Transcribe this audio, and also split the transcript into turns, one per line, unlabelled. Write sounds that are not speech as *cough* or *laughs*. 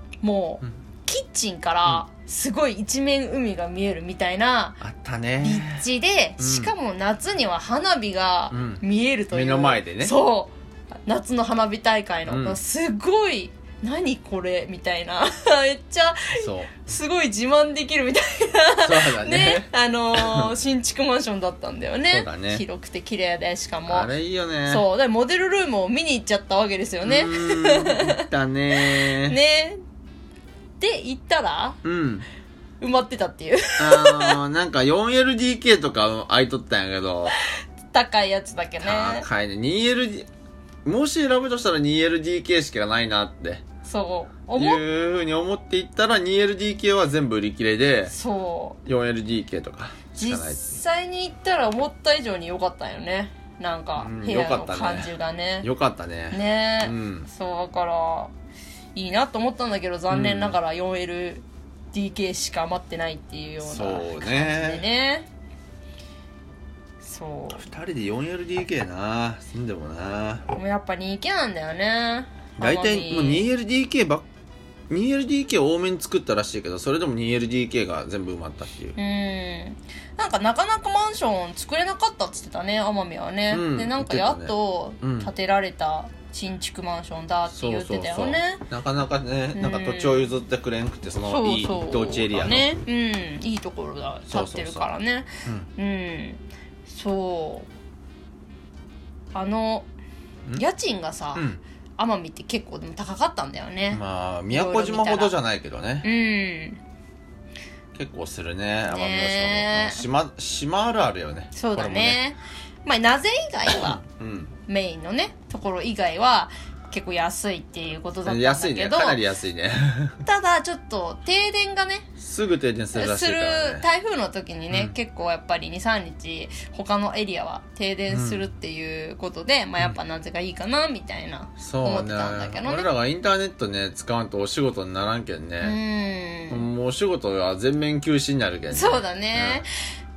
もう、
うん
キッチンからすごい一面海が見えるみたいな
あったね
立地で、
うん
しかも夏には花火が
うん
見えるという、
目の前でね
そう夏の花火大会の、
うん
すごい何これみたいな *laughs* めっちゃ
そう
*laughs* すごい自慢できるみたい
そうだ
な
ね
ねあの
*laughs*
ー新築マンションだったんだよね
そうだね
広くて綺麗でしかも
あれいいよね
そうでモデルルームを見に行っちゃったわけですよね
うーん行ったね
*laughs* ねで行ったら
うん
埋まってたっていう *laughs*
あのなんか 4LDK とか空いとったんやけど
高いやつだけね
高いね 2LD もし選ぶとしたら 2LDK しかないなって
そう
い
思
う
っ
ふうに思っていったら 2LDK は全部売り切れで
そう
4LDK とかし
実
かない
際に行ったら思った以上に良かったよねなんか
うん
部屋
良か
の
ったね
感じがね
よかったね
ねえ、
うん
そうだからいいなと思ったんだけど残念ながら 4LDK しか待ってないっていうような
そう
感じで
ね
ねそう
2人で 4LDK な住んでもな
もうやっぱ 2K なんだよね
大体もう 2LDK ばっ 2LDK 多めに作ったらしいけど、それでも 2LDK が全部埋まったっていう。
うんなんかなかなかマンション作れなかったっつってたね奄美はね、
うん
でなんか
言
や
ってたね
っと
うん
建てられた新築マンションだって言ってたよね
なかなかね、なんか土地を譲ってくれんくて、そ
そう
のいい
そう
同地エリアの。
ねうんいいところだ建ってるからねうんそうあの
ん
家賃がさ
うん。
奄美って結構でも高かったんだよ
うん
ね、
まあ、宮古島ほどじゃないけどね。
うん
結構するね、奄
ね
美大島の。島、島あるあるよね。
そうだ
これ
ね
も。
まあなぜ以外
*laughs*
は
うん。
メインのねところ以外は結構安いっていうことだったんだ
安い
け
ね。
ど、
かなり安いね。 *laughs*
ただちょっと停電がね
すぐ停電す
す
るらしいか
る
らね。
台風の時にね、
うん
結構やっぱり23日他のエリアは停電するっていうことで、まあやっぱなぜがいいかなみたいな思
そ
っ
う
て
ね
たんだけどね
俺らがインターネットね、使わんとお仕事にならんけん
う
ね。
ん、
もうお仕事が全面休止になるけんね。
そうだね、